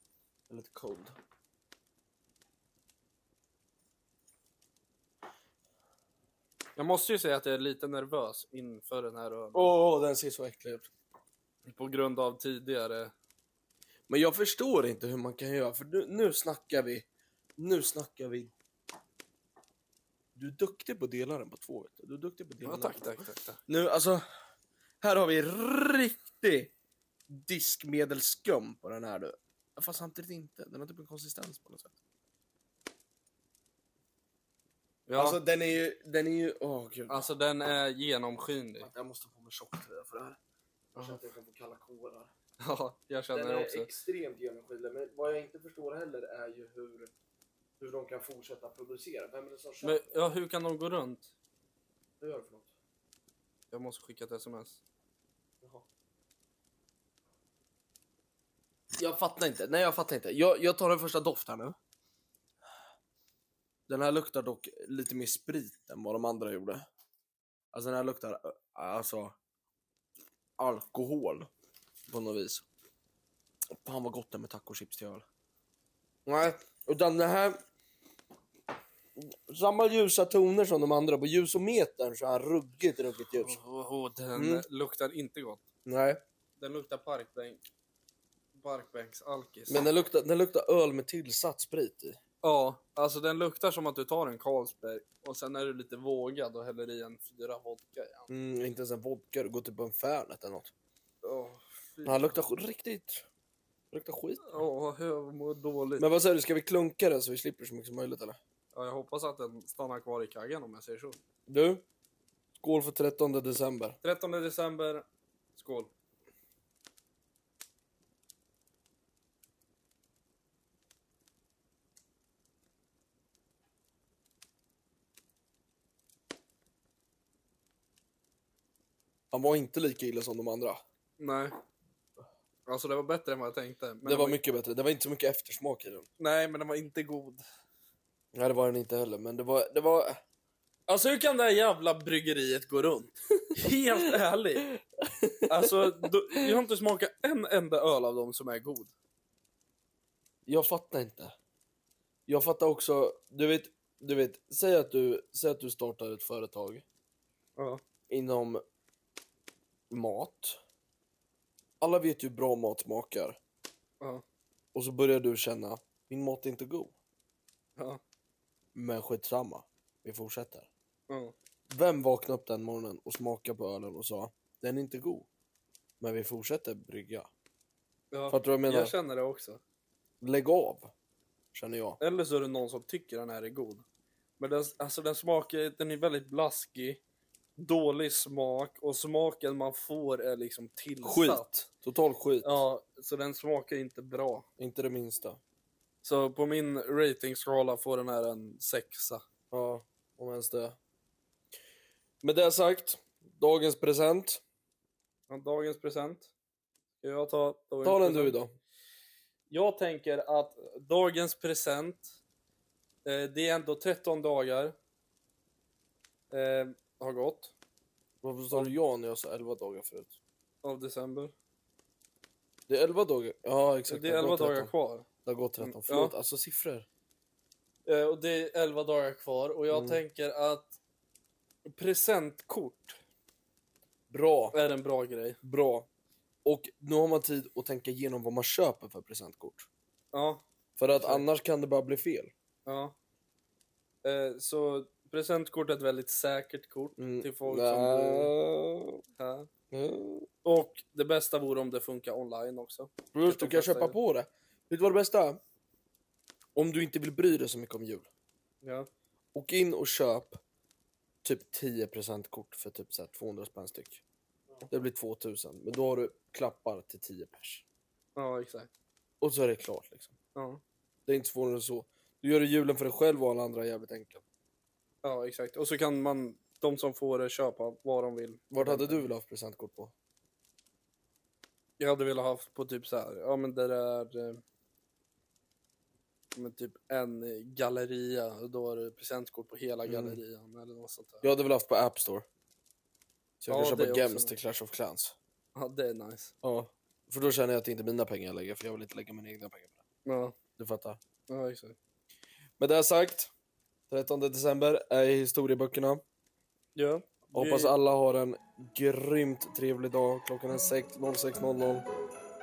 Jag är lite cold. Jag måste ju säga att jag är lite nervös inför den här ölen. Åh, den ser så äcklig ut. På grund av tidigare... Men jag förstår inte hur man kan göra, för nu, nu snackar vi... Nu snackar vi... Du är duktig på att dela den på två, vet du. Du är duktig på att dela Ja, den tack, på tack, tack. tack. Nu, alltså... Här har vi riktig diskmedelsskum på den här du. Fast samtidigt inte. Den har typ en konsistens på något sätt. Ja, Alltså alltså, den är ju... Den är ju... Åh gud. den är genomskinlig. Jag måste få mig tjocktröja för det här. Jag känner att jag kan få kalla kårar. Ja, jag känner Den det är också. extremt genomskinlig, men vad jag inte förstår heller är ju hur, hur de kan fortsätta producera. Vem är det som köper? Men, ja, hur kan de gå runt? Vad gör det för något? Jag måste skicka ett sms. Jaha. Jag fattar inte. Nej, jag fattar inte. Jag, jag tar den första doften nu. Den här luktar dock lite mer sprit än vad de andra gjorde. Alltså den här luktar ö, alltså alkohol på något vis. Fan vad gott det är med tacochips till öl. Nej, utan det här... Samma ljusa toner som de andra. På ljusometern så är han ruggigt, ruggigt ljus. Åh, den Mm. luktar inte gott. Nej. Den luktar parkbänk. Barkbänksalkis. Men den luktar, den luktar öl med tillsatt sprit i. Ja, alltså den luktar som att du tar en Carlsberg och sen är du lite vågad och häller i en fyra vodka igen. Mm, inte ens en vodka, du går typ på en Fernet eller något. Åh, fy. Men han luktar sk- riktigt... Luktar skit. Åh, jag mår dåligt. Men vad säger du, ska vi klunka den så vi slipper så mycket som möjligt eller? Ja, jag hoppas att den stannar kvar i kaggen om jag säger så. Du? Skål för 13 december. 13 december. Skål. Han var inte lika illa som de andra. Nej. Alltså det var bättre än vad jag tänkte. Men det den var mycket bättre. Det var inte så mycket eftersmak i den. Nej, men den var inte god. Nej, det var den inte heller, men det var... Det var... Alltså hur kan det här jävla bryggeriet gå runt? Helt ärligt. Alltså, då, jag har inte smakat en enda öl av dem som är god. Jag fattar inte. Jag fattar också... Du vet, du vet säg, att du, säg att du startar ett företag Ja. inom mat. Alla vet ju hur bra mat smakar. Ja. Och så börjar du känna, min mat är inte god. Ja. Men skitsamma, vi fortsätter. Ja. Vem vaknade upp den morgonen och smakade på ölen och sa, den är inte god. Men vi fortsätter brygga. ja. Fattar du vad jag menar? Jag känner det också. Lägg av, känner jag. Eller så är det någon som tycker den här är god. Men den, alltså den smakar, den är väldigt blaskig. Dålig smak och smaken man får är liksom tillsatt. Skit. Total skit. Ja, så den smakar inte bra. Inte det minsta. Så på min ratingskala får den här en sexa. Ja, om ens det. Med det sagt, dagens present. Ja, Dagens present. Ska jag ta dagens Ta den present? du idag. Jag tänker att dagens present, eh, det är ändå 13 dagar eh, har gått Varför sa du ja när jag sa 11 dagar förut? av december. Det är 11 dagar. Ja, exakt. det är har 11 gått dagar 13. kvar. Det har gått 13. Mm, Förlåt, ja. alltså siffror. Eh, och det är 11 dagar kvar och jag Mm. tänker att presentkort Bra, är en bra grej. bra. Och nu har man tid att tänka igenom vad man köper för presentkort. Ja, För att Exakt. annars kan det bara bli fel. ja. Eh, så presentkort är ett väldigt säkert kort Mm. till folk som bor Nä. här. Mm. Och det bästa vore om det funkar online också. Bror, du de kan flesta köpa gör. på det. Vet du vad det bästa är? Om du inte vill bry dig så mycket om jul. Ja. Åk in och köp typ 10 presentkort för typ så här 200 spänn styck. Det blir 2000, men då har du klappar till 10 pers. Ja, exakt. Och så är det klart liksom. Ja. Det är inte svårare än så. Du gör det julen för dig själv och alla andra jävligt enkelt. ja, exakt. Och så kan man, de som får det, köpa vad de vill. Vart hade du velat ha presentkort på? Jag hade velat haft på typ så här, ja men där är eh, men typ en galleria, och då är det presentkort på hela Mm. gallerian eller något sånt där. Ja. Jag hade velat haft på App Store. Så jag Ja, kan det köpa också. Gems till Clash of Clans. det är nice. Ja. För då känner jag att det inte är mina pengar jag lägger, för jag vill inte lägga mina egna pengar på det. Ja, Du fattar? ja exakt. Med det sagt, 13 december är i historieböckerna. Ja. Hoppas vi- alla har en grymt trevlig dag. Klockan är 06.00.